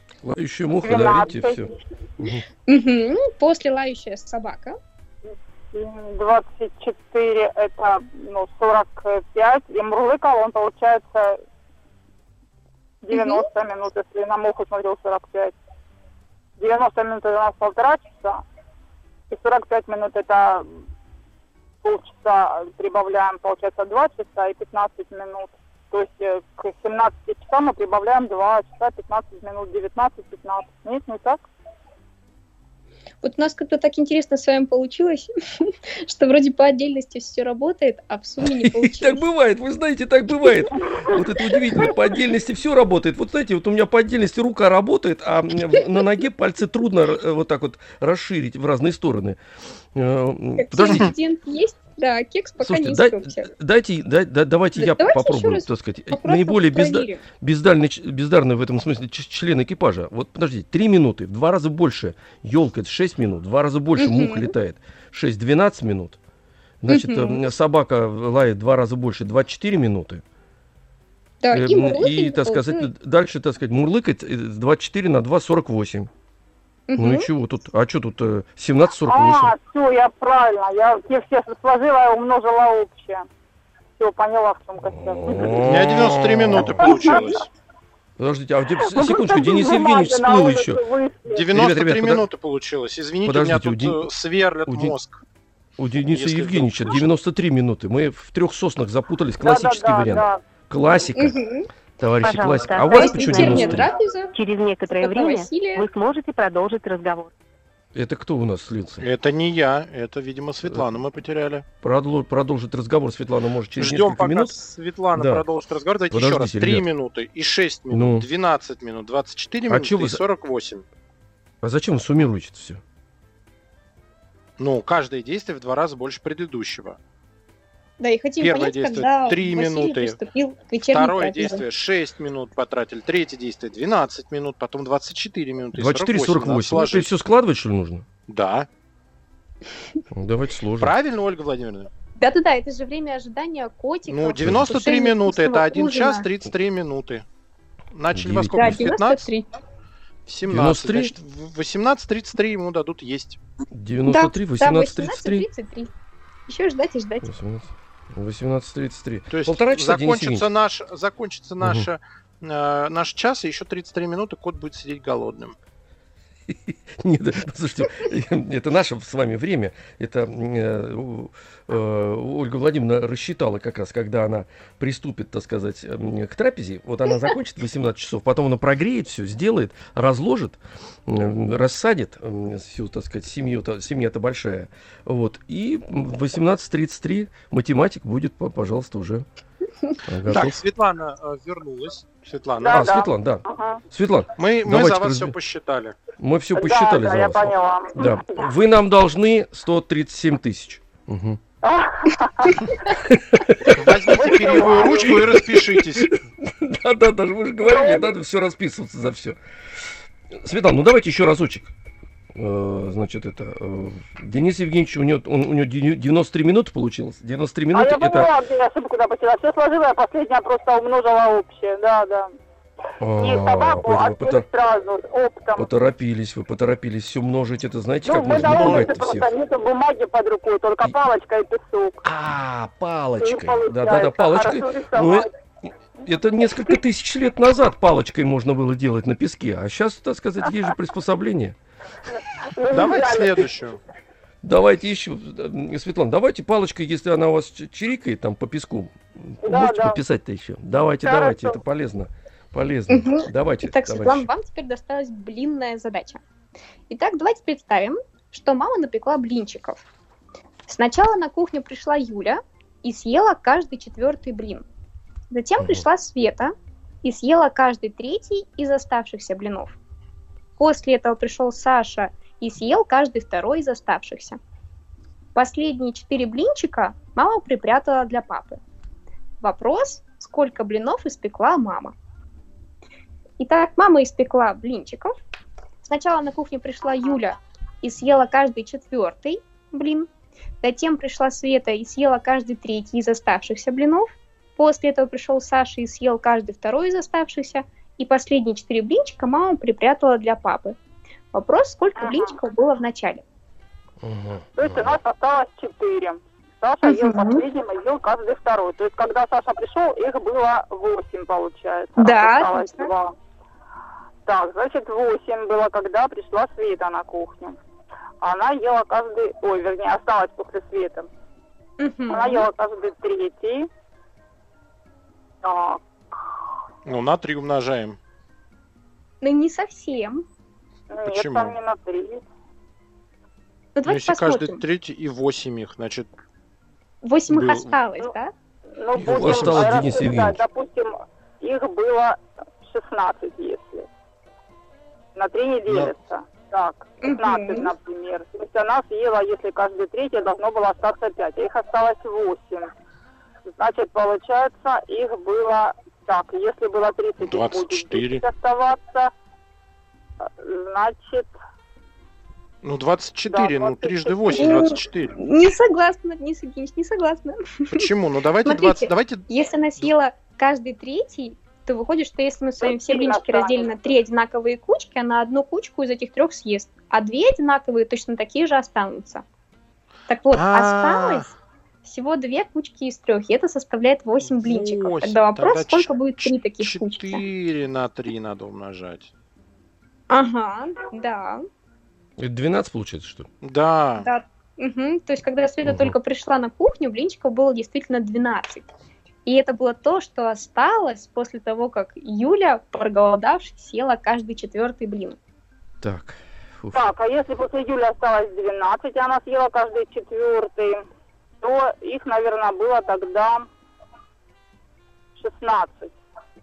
Лающая муха, да, видите, все. Угу. После лающая собака. 24 это ну, 45, и мурлыкал он получается 90 угу. минут, если на муху смотрел 45. 90 минут это у нас полтора часа, и 45 минут это полчаса прибавляем, получается 2 часа и 15 минут то есть э, к 17 часам мы прибавляем 2 часа 15 минут, 19-15. Нет, не так? Вот у нас как-то так интересно с вами получилось, что вроде по отдельности все работает, а в сумме не получилось. Так бывает, вы знаете, так бывает. Вот это удивительно, по отдельности все работает. Вот знаете, вот у меня по отдельности рука работает, а на ноге пальцы трудно э, вот так вот расширить в разные стороны. Э, подождите. есть? Да, кекс пока Слушайте, не испортился. Дайте, да, да, давайте да, я давайте попробую, так сказать. Наиболее безда, бездальный, бездарный в этом смысле член экипажа. Вот подождите, три минуты, в два раза больше. Елка это 6 минут, в два раза больше угу. муха летает. 6-12 минут. Значит, угу. собака лает два раза больше, 24 минуты. Да, и, и, так сказать, дальше, так сказать, мурлыкать 24 на 2, 48. Угу. Ну и чего тут? А что тут 17.48? Э, а, все, я правильно. Я те все сложила и умножила общее. Все, поняла, в чем костяк. У меня 93 минуты получилось. Подождите, а где, ну, секундочку, Денис Евгеньевич всплыл еще. 93 ребят, ребят, минуты получилось. Извините, Подождите, у меня тут Ден... сверлят у мозг. У Дениса Если Евгеньевича вдруг 93 минуты. Мы в трех соснах запутались. Классический Да-да-да, вариант. да. Классика, Мгм. Товарищи, Пожалуйста, классика. А у вас почему 93? трапеза. Через некоторое время Василия. вы сможете продолжить разговор. Это кто у нас слился? Это не я, это, видимо, Светлану мы потеряли. Продло- продолжить разговор Светлана может через Ждем, несколько пока минут. Светлана Да. продолжит разговор. Давайте еще раз. Подождите, 3 ребят. минуты, и 6 минут, Ну. 12 минут, 24 А минуты вы и за- 48. А зачем вы суммируете все? Ну, каждое действие в два раза больше предыдущего. Да, и хотим Первое понять, действие когда три Василий минуты. приступил к вечерней Второе трапезе. действие 6 минут потратили, третье действие 12 минут, потом 24 минуты и 24, 48. Надо 48. Это сложить. все складывать, что ли, нужно? Да. Давайте сложим. Правильно, Ольга Владимировна? Да-да-да, это же время ожидания котика. Ну, 93 предвкушения минуты, это вкусного 1 час ужина. 33 минуты. Начали во сколько? Да, В 15? 93. В 17. 93? Значит, в 18.33 ему дадут есть. 93, Да, 18, 33. 18.33. Еще ждать и ждать. 18, 18.33. То есть Полтора часа, закончится наш, закончится наша, э, наш час, и еще 33 минуты кот будет сидеть голодным. Нет, да, послушайте, это наше с вами время. Это э, э, Ольга Владимировна рассчитала как раз, когда она приступит, так сказать, к трапезе. Вот она закончит в 18 часов, потом она прогреет все, сделает, разложит, рассадит всю, так сказать, семью, то- семья-то большая. Вот. И в 18.33 математик будет, пожалуйста, уже готов. Так, Светлана э, вернулась. Светлана, Да, А, Светлана, да. Ага. Светлана, мы, мы давайте за вас разб- все посчитали. мы все Да, посчитали да, за я вас. поняла. Да. Вы нам должны 137 тысяч. Мгм. Возьмите перьевую ручку и распишитесь. Да, да, даже вы же говорили, надо все расписываться за все. Светлана, ну давайте еще разочек. Э, Значит, это э, Денис Евгеньевич, у него, он, у него ди- 93 минуты получилось. 93 А минуты я это... поняла, где я ошибку допустила. Все сложила, я последняя просто умножила общее. Да, да. Не А, собаку, а потор- сразу, оптом. поторопились, вы поторопились все множить. Это знаете, Ну, как можно на улице напугать-то всех? просто нету бумаги под рукой, только И- палочка и песок. А, палочкой. Да-да-да, палочкой. Ну, рисовать. Это несколько тысяч лет назад палочкой можно было делать на песке, а сейчас, так сказать, есть же приспособление. Ну, Давайте следующую. Давайте еще, э, Светлана, давайте палочкой, если она у вас чирикает там по песку, Да, можете да. пописать-то еще. Давайте, Хорошо. давайте, это полезно. Полезно. Мгм. Давайте, Итак, товарищи. Светлана, вам теперь досталась блинная задача. Итак, давайте представим, что мама напекла блинчиков. Сначала на кухню пришла Юля и съела каждый четвертый блин. Затем Мгм. пришла Света и съела каждый третий из оставшихся блинов. После этого пришел Саша и съел каждый второй из оставшихся. Последние четыре блинчика мама припрятала для папы. Вопрос, сколько блинов испекла мама? Итак, мама испекла блинчиков. Сначала на кухню пришла Юля и съела каждый четвертый блин. Затем пришла Света и съела каждый третий из оставшихся блинов. После этого пришел Саша и съел каждый второй из оставшихся. И последние четыре блинчика мама припрятала для папы. Вопрос, сколько Ага. блинчиков было в начале? То есть у нас осталось четыре. Саша ел последним и ел каждый второй. То есть, когда Саша пришел, их было восемь, получается. Да, Осталось два. Так, значит, восемь было, когда пришла Света на кухню. Она ела каждый... Ой, вернее, осталась после Света. Она ела каждый третий. Так, Ну, на 3 умножаем. Ну, не совсем. нет, Почему? там не на три. Ну, Ну, если каждый посмотрим. третий и 8 их, значит, Восемь их был- осталось, да? Ну, будем осталось, рассуждать, Денис Евгеньевич. Допустим, их было 16, если. На три не делится. Так, 15, Мгм. например. То есть она съела, если каждый третий, должно было остаться 5, а их осталось 8. Значит, получается, их было... Так, если было 30, их будет 24. 10 оставаться. Значит, ну 24, Да, ну 24. трижды 8, 24. Не согласна, Денис Евгеньевич, не согласна. Почему? Ну давайте Смотрите. 20, давайте... Если она съела каждый третий, то выходит, что если мы с вами все блинчики разделим на три одинаковые кучки, она одну кучку из этих трех съест, а две одинаковые точно такие же останутся. Так вот, А. осталось всего две кучки из трех, и это составляет 8 блинчиков. Восемь. Тогда вопрос, Тогда сколько ч- будет три таких 4 кучки? на 3 надо умножать. Ага, да. Это 12 получается, что ли? Да. Да, Угу. То есть, когда Света Мгм. только пришла на кухню, блинчиков было действительно 12. И это было то, что осталось после того, как Юля, проголодавшись, съела каждый четвертый блин. Так. Фуф. Так, а если после Юли осталось 12, и она съела каждый четвертый, то их, наверное, было тогда 16.